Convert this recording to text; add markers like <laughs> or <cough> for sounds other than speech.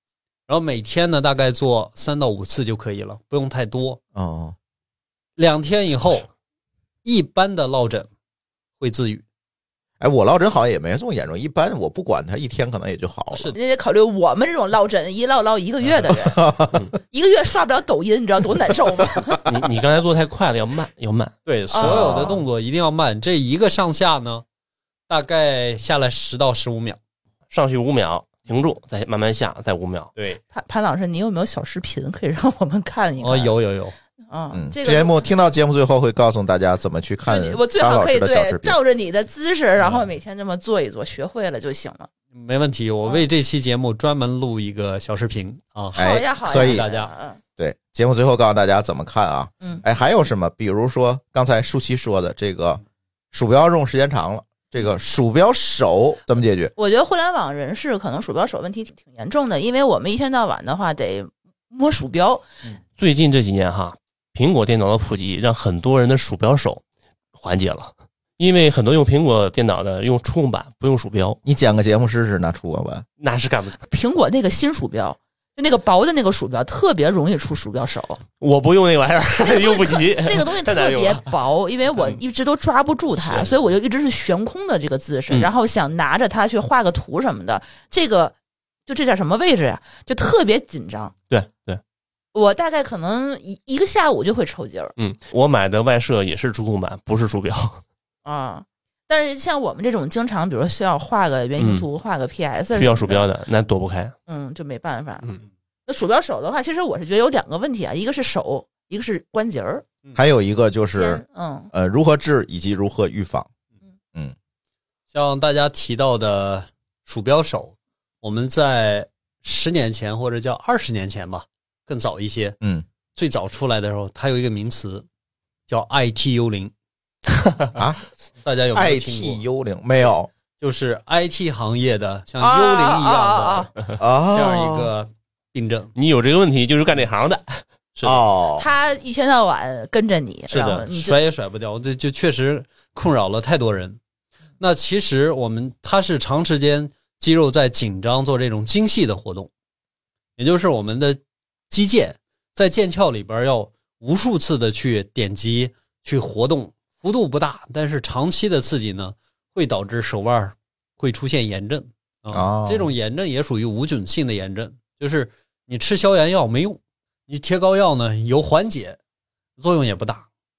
然后每天呢，大概做三到五次就可以了，不用太多。哦，两天以后，一般的落枕会自愈。哎，我落枕好像也没这么严重，一般我不管它，一天可能也就好了。是的人家考虑我们这种落枕一落落一个月的人， <laughs> 一个月刷不了抖音，你知道多难受吗？ <laughs> 你你刚才做太快了，要慢要慢。对，所有的动作一定要慢，这一个上下呢，大概下来十到十五秒。上去五秒，停住，再慢慢下，再五秒。对，潘潘老师，你有没有小视频可以让我们看一看？哦，有有有，啊，嗯，这个节目听到节目最后会告诉大家怎么去看就你我最张好老可以师的小对视频。嗯照着你的姿势，然后每天这么做一做，学会了就行了。没问题。我为这期节目专门录一个小视频啊。好呀，哎好呀，，所以大家嗯对节目最后告诉大家怎么看啊。嗯哎，还有什么？比如说刚才舒淇说的这个鼠标用时间长了，这个鼠标手怎么解决？我觉得互联网人士可能鼠标手问题挺挺严重的，因为我们一天到晚的话得摸鼠标，最近这几年哈，苹果电脑的普及让很多人的鼠标手缓解了，因为很多用苹果电脑的用触控板不用鼠标，你剪个节目试试呢，楚文文。嗯那是干不。苹果那个新鼠标，就那个薄的那个鼠标，特别容易出鼠标 <laughs> 手。我不用那玩意儿， <laughs> 用不起。那个东西特太难用别了。嗯薄，因为我一直都抓不住它，是所以我就一直是悬空的这个姿势，嗯然后想拿着它去画个图什么的。这个就这叫什么位置呀、就特别紧张。对对，我大概可能一一个下午就会抽筋儿嗯，我买的外设也是触控板，不是鼠标。啊。但是像我们这种经常，比如说需要画个原型图、画个 PS，嗯需要鼠什么标的，那躲不开。的，嗯，就没办法。嗯，那鼠标手的话，其实我是觉得有两个问题啊，一个是手，一个是关节儿。还有一个就是肩，嗯，呃，如何治以及如何预防。像大家提到的鼠标手，我们在十年前或者叫二十年前吧，更早一些，嗯最早出来的时候，它有一个名词叫 IT 幽灵，啊 <laughs> 大家有没有听过，IT 幽灵没 <laughs> 有就是 IT 行业的像啊幽灵一啊样的啊这样一个病症。你有这个问题就是干这行的，是的哦，他一天到晚跟着你，是然后的，你就甩也甩不掉，这就确实困扰了太多人。那其实我们它是长时间肌肉在紧张做这种精细的活动，也就是我们的肌腱在腱鞘里边要无数次的去点击、去活动，幅度不大，但是长期的刺激呢，会导致手腕会出现炎症啊。哦这种炎症也属于无菌性的炎症，就是你吃消炎药没用，你贴膏药呢有缓解，作用也不大。